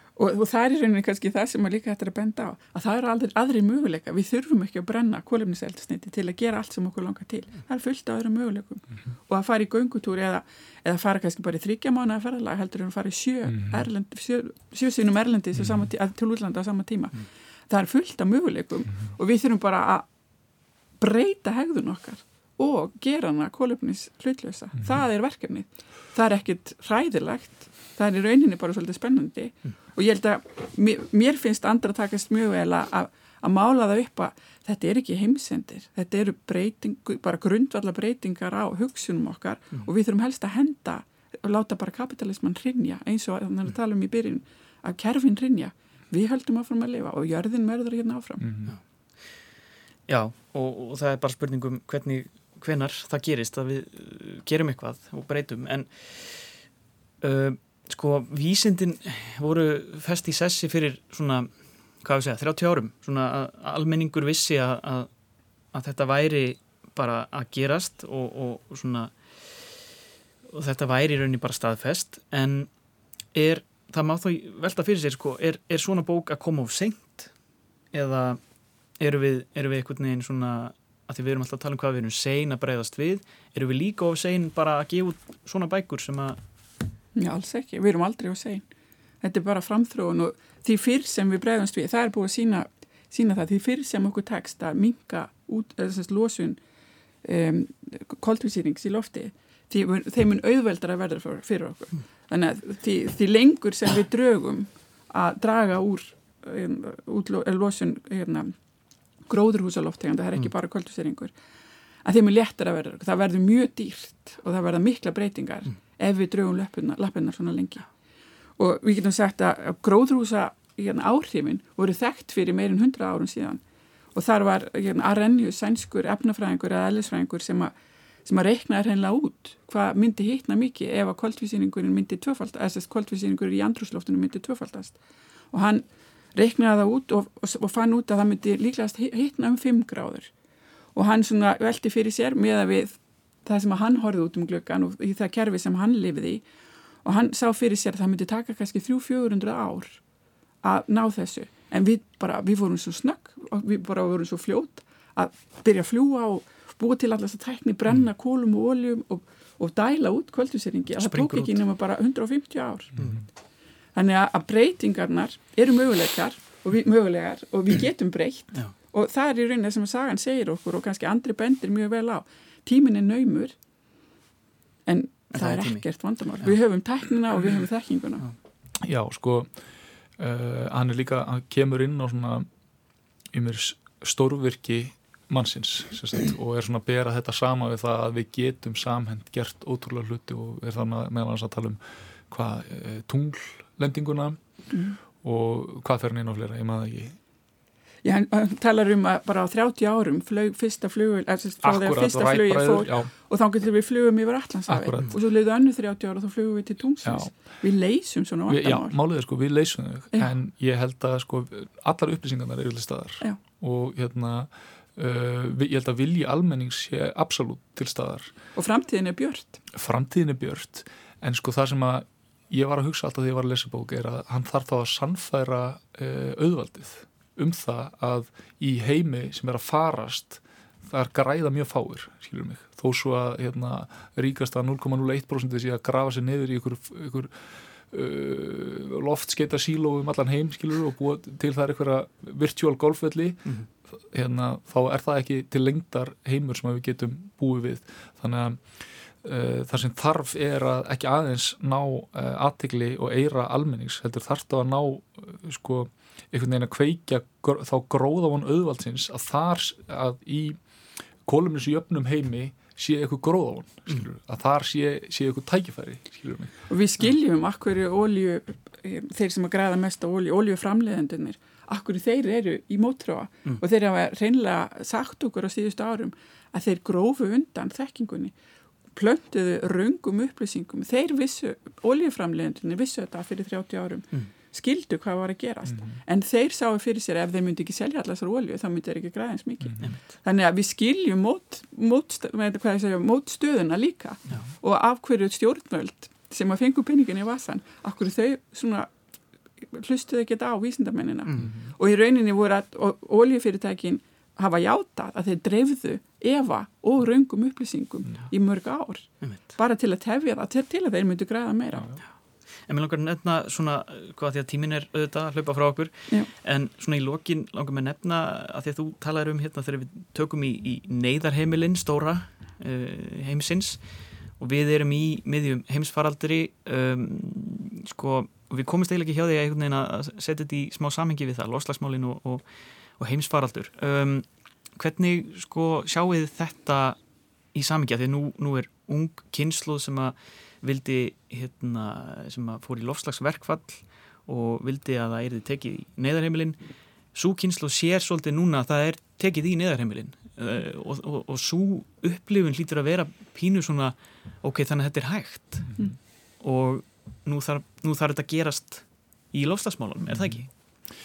Og, og það er í rauninni kannski það sem að líka hættir að benda á að það eru aldrei aðri möguleika við þurfum ekki að brenna kólefniseldisneiti til að gera allt sem okkur langar til. Það er fullt af öðrum möguleikum. Og að fara í göngutúri eða, eða fara kannski bara í þryggja mánu að ferðalega heldur en að fara í sjö, Mhm. erlend, sjö, sjö sínum erlendis mm -hmm. til útlanda á sama tíma. Það er fullt af möguleikum og við þurfum bara að breyta hegðun okkar og gera hana kólefnis hlutlösa það er verkefnið. Það er ekkit hræðilegt það er í rauninni bara svolítið spennandi. Og ég held að mér, mér finnst andra takast mjög vel að, mála það upp að þetta er ekki heimsendir. Þetta eru breyting, bara grundvallar breytingar á hugsunum okkar og við þurfum helst að henda og láta bara kapitalisman hrinja eins og þannig að tala um í byrjun að kerfin hrinja við höldum áfram að lifa og jörðin verður hérna áfram. Mm Já, og, og það er bara spurningum hvernig, hvenar það gerist að við uh, gerum eitthvað og breytum. En uh, sko vísindin voru fest í sessi fyrir svona, hvað við segja, 30 árum. Svona að almenningur vissi að, að, að þetta væri bara að gerast og, og svona og þetta væri í rauninni bara staðfest. En er, það má þá velta fyrir sér sko, er, er svona bók að koma of seint? Eða eru við, eru við einhvern veginn svona að því við erum alltaf að tala um hvað við erum sein að breyðast við eru við líka of sein bara að gefa út svona bækur sem að Já, alls ekki, við erum aldrei á sein. Þetta er bara framþróun og því fyrr sem við bregðumst við, það er búið að sína, sína það, því fyrr sem okkur tekst að minka út, eða þess að losun um, koltvísýrings í lofti því mun- þeim mun auðveldar að verða fyrir, okkur. Þannig að því, því lengur sem við drögum að draga úr um, út, losun hérna, gróðurhúsalofteganda, það er ekki bara koltvísýringur að þeim er léttar að verða það verður mjög dýrt og það verða mikla breytingar ef við draugum lappinnar, svona lengi. Og við getum sagt að gróðrúsa hérna, áhrifin voru þekkt fyrir meirinn hundra árum síðan. Og þar var hérna, Arrhenius, sænskur, efnafræðingur eða ellisfræðingur sem að sem að reiknaði hreinlega út hvað myndi hittna mikið ef að koltvísýningurinn myndi tvöfaldast, þess að koltvísýningur í andrúsloftinu myndi tvöfaldast. Og hann reiknaði það út og, og, og fann út að það myndi líklegast hittna um 5 gráður. Og hann svona velti fyrir sér með að við það sem að hann horfði út um glöggan og í það kerfi sem hann lifið í og hann sá fyrir sér að það myndi taka kannski 300-400 ár að ná þessu. En við bara, við vorum svo snögg og við bara vorum svo fljót að byrja að fljúa og búa til allast að tækni brenna kólum og oljum og, og dæla út kvölduseringi að það tók ekki nema bara 150 ár. Þannig að- að breytingarnar eru möguleikar og við, mögulegar og við getum breytt. Já. og það er í rauninni sem að sagan segir okkur og kannski andri bendir mjög vel á tímin er naumur en En það, það er tími. ekkert vandamál. Við höfum tæknina og við höfum þekkinguna. Já, sko uh, hann er líka, hann kemur inn á svona ymir stórvirki mannsins sagt, og er svona að bera þetta sama við það að við getum samhend gert ótrúlega hluti og er þannig meðal hans að tala um hvað uh, tunglendinguna Mhm. og hvað fer hann inn á fleira, ég maður ekki Já, hann, talar um að bara á 30 árum flög fyrsta flugul, eða sagt, frá þegar fyrsta rætbræður, fór já, og þá getur við flugum yfir Allandshafi Akkúrat. og svo leiðu önnu 30 ára og þá flugum við til tungsins við leysum svona við, já, vandamál. málið er sko, við leysum þau en ég held að sko, allar upplýsingarnar eru til staðar. Já. og hérna uh, ég held að vilji almennings sé absolutt til staðar. Og framtíðin er björt. Framtíðin er björt en sko það sem að ég var að hugsa alltaf þegar ég var að lesa bók er að hann þarf þá að sannfæra uh, auðvaldið um það að í heimi sem er að farast það er græða mjög fáir, skilur mig þó svo að hérna, ríkast að 0,01% sé að grafa sér neyður í ykkur, ykkur uh, loftskeita síló um allan heim, skilur og búa til það eitthvað virtual golfvelli mm -hmm. hérna, þá er það ekki til lengdar heimur sem við getum búið við þannig að uh, það sem þarf er að ekki aðeins ná uh, aðtikli og eira almennings, heldur þarf það að ná uh, sko einhvern veginn að kveikja þá gróða von auðvaldsins að þar að í kolumnins í öfnum heimi sé eitthvað gróðavon mm. að þar sé, sé eitthvað tækifæri og við skiljum akkur ólju, þeir sem að græða mest á ólju, óljuframleðendunir akkur þeir eru í mótráa mm. og þeir hafa reynlega sagt okkur á síðustu árum að þeir grófu undan þekkingunni plönduðu röngum upplýsingum. Þeir vissu, óljuframleðendunir vissu þetta fyrir 30 árum. Mm skildu hvað var að gerast. Mm -hmm. en þeir sáu fyrir sér ef þeir myndi ekki selja allar þessar olju þá myndi þeir ekki græða eins mikið. Mm -hmm. þannig að við skiljum mót, mót, mótstöðuna líka. Já. og af hverju stjórnvöld sem að fengu peningin í vassan af hverju þau svona hlustuðu ekki á vísindamennina. Mm -hmm. og í rauninni voru að oljufyrirtækin hafa játað að þeir dreifðu Eva og raungum upplýsingum í mörg ár. Bara til að tefja það til að þeir myndi græða meira. Já en mér langar að nefna svona hvað því að tímin er auðvitað að hlaupa frá okkur. Já. en svona í lokin langar mér að nefna að því að þú talaður um hérna þegar við tökum í, í neyðarheimilinn stóra uh, heimsins og við erum í miðjum heimsfaraldri um, sko og við komumst eiginlega ekki hjá því að, að setja þetta í smá samhengi við það, loslagsmálin og, og, og heimsfaraldur. Um, hvernig sko sjáuð þetta í samhengi? Að því að nú, nú er ung kynsluð sem að vildi hérna, sem að fór í lofslagsverkfall og vildi að það erði tekið í neðarheimilin svo kynslu sér svolítið núna að það er tekið í neðarheimilin uh, og, og, og svo upplifun hlýtur að vera pínu svona ok, þannig að þetta er hægt mm. og nú þarf, nú þarf þetta gerast í lofslagsmálunum, er það ekki?